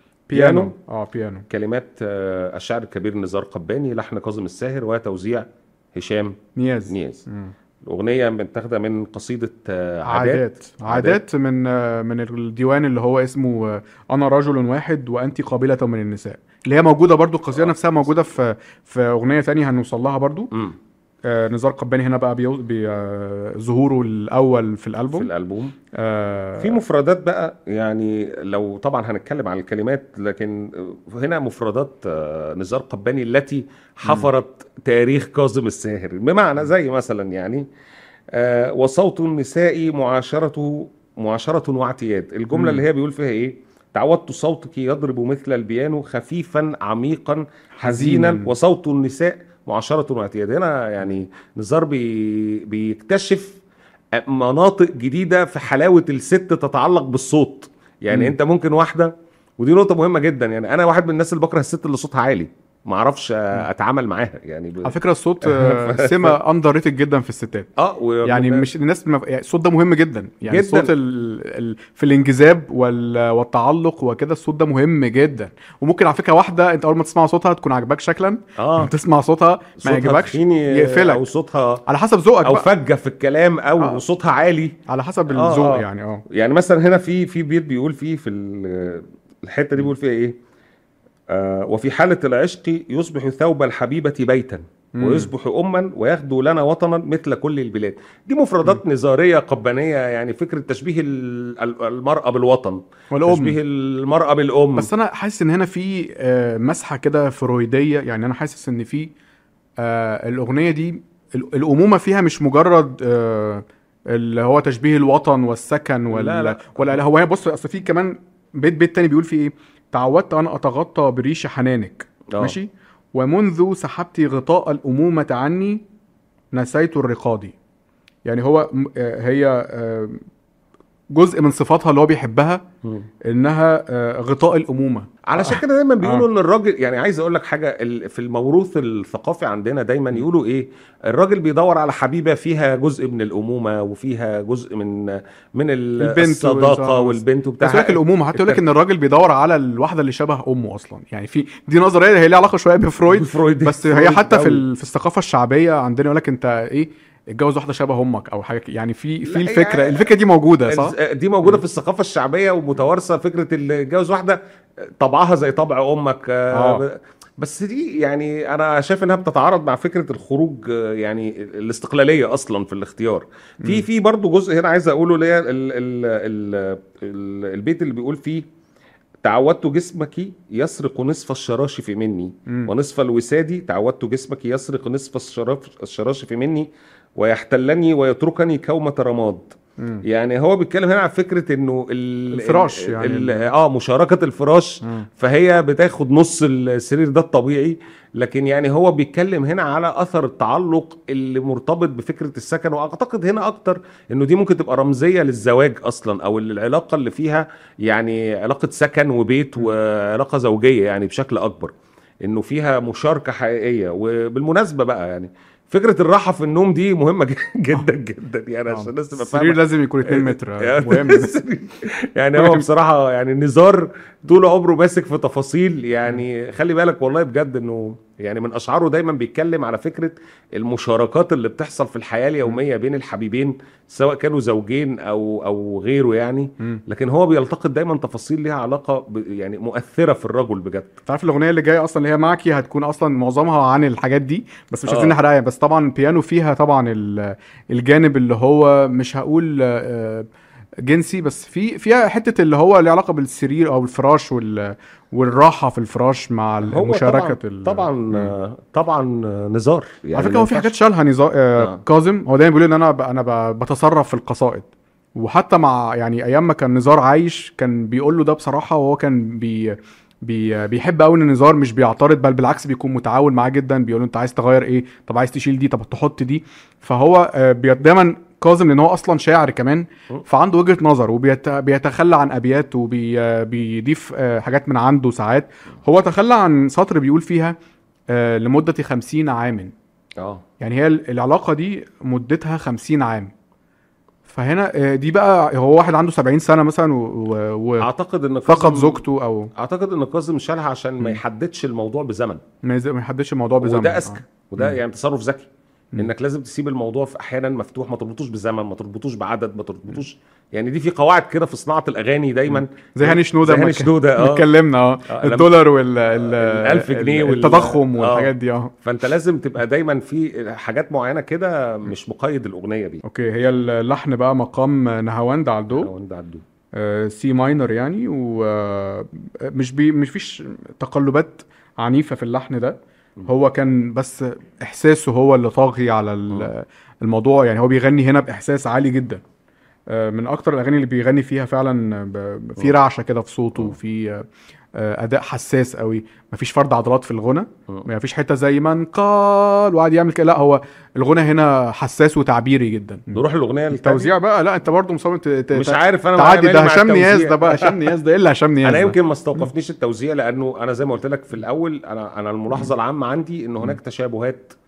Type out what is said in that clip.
بيانو. آه بيانو. كلمات آه، الشاعر الكبير نزار قباني لحن كاظم الساهر وتوزيع هشام نياز. نياز. مم. الأغنية متاخدة من قصيدة آه، عادات. عادات. عادات. من آه، من الديوان اللي هو اسمه أنا رجل واحد وأنت قابلة من النساء اللي هي موجودة برضو القصيدة آه. نفسها موجودة في في أغنية تانية هنوصل لها برضو. مم. آه نزار قباني هنا بقى بيو... بي... آه ظهوره الأول في في الألبوم. الالبوم آه في مفردات بقى يعني لو طبعا هنتكلم عن الكلمات لكن هنا مفردات آه، نزار قباني التي حفرت تاريخ كاظم الساهر. بمعنى زي مثلا يعني آه، وصوت النساء معاشرة معاشرة واعتياد. الجملة مم. اللي هي بيقول فيها إيه؟ تعودت صوتك يضرب مثل البيانو خفيفا عميقا حزينا حزيناً. وصوت النساء معاشرة واعتياد. هنا يعني نزار بي بيكتشف مناطق جديدة في حلاوة الست تتعلق بالصوت. يعني مم. انت ممكن واحدة ودي نقطة مهمة جدا. يعني أنا واحد من الناس اللي بكره الست اللي صوتها عالي. ما أعرفش اتعامل معاها يعني ب... على فكرة الصوت سمه اندر ريتد جدا في الستات. آه و... يعني مش الناس ما... يعني الصوت ده مهم جدا. يعني جداً. الصوت ال... ال... في الانجذاب وال... والتعلق وكده الصوت ده مهم جدا. وممكن على فكرة واحدة انت أول ما تسمع صوتها تكون عاجباك شكلا. آه. تسمع صوتها ما يعجبكش يقفلك. أو صوتها على حسب ذوقك أو فجة في الكلام أو آه. صوتها عالي. على حسب آه، الذوق آه. يعني آه. يعني مثلا هنا في في بيت بيقول فيه في ال- الحتة دي بيقول فيها إيه؟ وفي حالة العشق يصبح ثوب الحبيبة بيتا. ويصبح أما ويغدو لنا وطنا مثل كل البلاد. دي مفردات نزارية قبانية يعني فكرة تشبيه ال- ال- المرأة بالوطن والأم. تشبيه المرأة بالأم. بس أنا حاسس إن هنا في آه، مسحة كده فرويدية يعني أنا حاسس إن في آه، الأغنية دي ال- الأمومة فيها مش مجرد آه، اللي هو تشبيه الوطن والسكن وال لا، لا. ولا هو بص أصل في كمان بيت بيت تاني بيقول فيه إيه؟ تعودت أن أتغطى بريش حنانك. آه. ماشي؟ ومنذ سحبت غطاء الأمومة عني نسيت الرقاد يعني هو آه، هي آه، جزء من صفاتها اللي هو بيحبها. إنها آه، غطاء الأمومة. علشان كده دايما بيقولوا آه. إن الراجل يعني عايز أقول لك حاجة في الموروث الثقافي عندنا دايما يقولوا إيه الراجل بيدور على حبيبة فيها جزء من الأمومة وفيها جزء من من ال- البنت الصداقة والبنت وبتاع. بس لك الأمومة حتى يقول لك إن الراجل بيدور على الواحدة اللي شبه أمه أصلا. يعني في دي نظرية هي ليها علاقة شوية بفرويد. فرويد بس هي حتى في في الثقافة الشعبية عندنا يقول لك أنت إيه اتجوز واحدة شبه أمك أو حاجة يعني في في لا، الفكرة يعني- الفكرة دي موجودة صح؟ دي موجودة في الثقافة الشعبية ومتوارثة فكرة اللي يتجوز واحدة طبعها زي طبع أمك آه، آه. بس دي يعني أنا شايف إنها بتتعارض مع فكرة الخروج آه، يعني الاستقلالية أصلا في الاختيار. في في برضه جزء هنا عايز أقوله ال- البيت اللي بيقول فيه تعودت جسمك يسرق نصف الشراشف مني. مم. ونصف الوساد تعودت جسمك يسرق نصف الشراشف مني. ويحتلني ويتركني كومة رماد. مم. يعني هو بيتكلم هنا عن فكرة إنه ال الفراش ال يعني ال ال- آه مشاركة الفراش. مم. فهي بتاخد نص السرير ده الطبيعي. لكن يعني هو بيتكلم هنا على أثر التعلق اللي مرتبط بفكرة السكن. وأعتقد هنا أكتر إنه دي ممكن تبقى رمزية للزواج أصلا أو العلاقة اللي فيها يعني علاقة سكن وبيت وعلاقة زوجية يعني بشكل أكبر. إنه فيها مشاركة حقيقية. وبالمناسبة بقى يعني فكرة الراحة في النوم دي مهمة جدا جدا يعني عشان الناس تبقى فاهمة. السرير لازم يكون 2 متر يعني مهم. يعني هو بصراحة يعني نزار طول عمره ماسك في تفاصيل يعني خلي بالك والله بجد إنه يعني من أشعاره دايما بيتكلم على فكرة المشاركات اللي بتحصل في الحياة اليومية بين الحبيبين سواء كانوا زوجين أو أو غيره يعني. لكن هو بيلتقط دايما تفاصيل ليها علاقة يعني مؤثرة في الرجل بجد تعرف الأغنية اللي جاية أصلا اللي هي معكي هتكون أصلا معظمها عن الحاجات دي بس مش آه. عايزين نحرقها بس طبعا بيانو فيها طبعا ال- الجانب اللي هو مش هقول آه، جنسي بس في فيها حتة اللي هو له علاقة بالسرير أو الفراش وال والراحة في الفراش مع مشاركة طبعا طبعا مم. طبعا نزار. يعني على فكرة هو في حاجات شالها نزار آه آه. كاظم. هو دايما بيقول إن أنا ب... أنا ب... بتصرف في القصائد. وحتى مع يعني أيام ما كان نزار عايش كان بيقول له ده بصراحة وهو كان بي بي بيحب قوي إن نزار مش بيعترض بل بالعكس بيكون متعاون معاه جدا. بيقول له أنت عايز تغير إيه؟ طب عايز تشيل دي؟ طب تحط دي؟ فهو آه، دايما كاظم لأن هو أصلا شاعر كمان. فعنده وجهة نظر وبيتخلى عن أبيات وبيضيف حاجات من عنده ساعات هو تخلى عن سطر بيقول فيها آه، لمدة خمسين عاما آه يعني هي ال- العلاقة دي مدتها خمسين عام فهنا آه، دي بقى هو واحد عنده 70 سنة مثلا و- أعتقد إن كاظم- زوجته أو أعتقد إن كاظم شالها عشان ما. يحددش الموضوع بزمن ما يز- ما يحددش الموضوع بزمن وده اذكى وده مم. يعني تصرف ذكي. إنك لازم تسيب الموضوع في أحيانا مفتوح ما تربطوش بزمن ما تربطوش بعدد ما تربطوش يعني دي في قواعد كده في صناعة الأغاني دايما. زي هاني شنودة زي هاني شنودة آه. اتكلمنا آه. آه، الدولار وال ال- الألف جنيه وال- التضخم آه. والحاجات دي آه. فأنت لازم تبقى دايما في حاجات معينة كده مش مقيد الأغنية بيه أوكي هي اللحن بقى مقام نهاوند على عدو آه، سي ماينر يعني ومش بي مش فيش تقلبات عنيفة في اللحن ده. هو كان بس إحساسه هو اللي طاغي على ال- الموضوع. يعني هو بيغني هنا بإحساس عالي جدا. آه، من أكتر الأغاني اللي بيغني فيها فعلا في رعشة كده في صوته وفي آه، آه، أداء حساس قوي مفيش فرد عضلات في الغنى مفيش حتة زي من قال وقعد يعمل كده لا هو الغنى هنا حساس وتعبيري جدا نروح الأغنية. التوزيع بقى لا أنت برضه مصمم مش عارف أنا تعدي ده هشام نياز. ده بقى هشام نياز ده إيه اللي هشام نياز أنا؟ يمكن ما استوقفنيش التوزيع لأنه أنا زي ما قلت لك في الأول أنا أنا الملاحظة العامة عندي إن هناك تشابهات.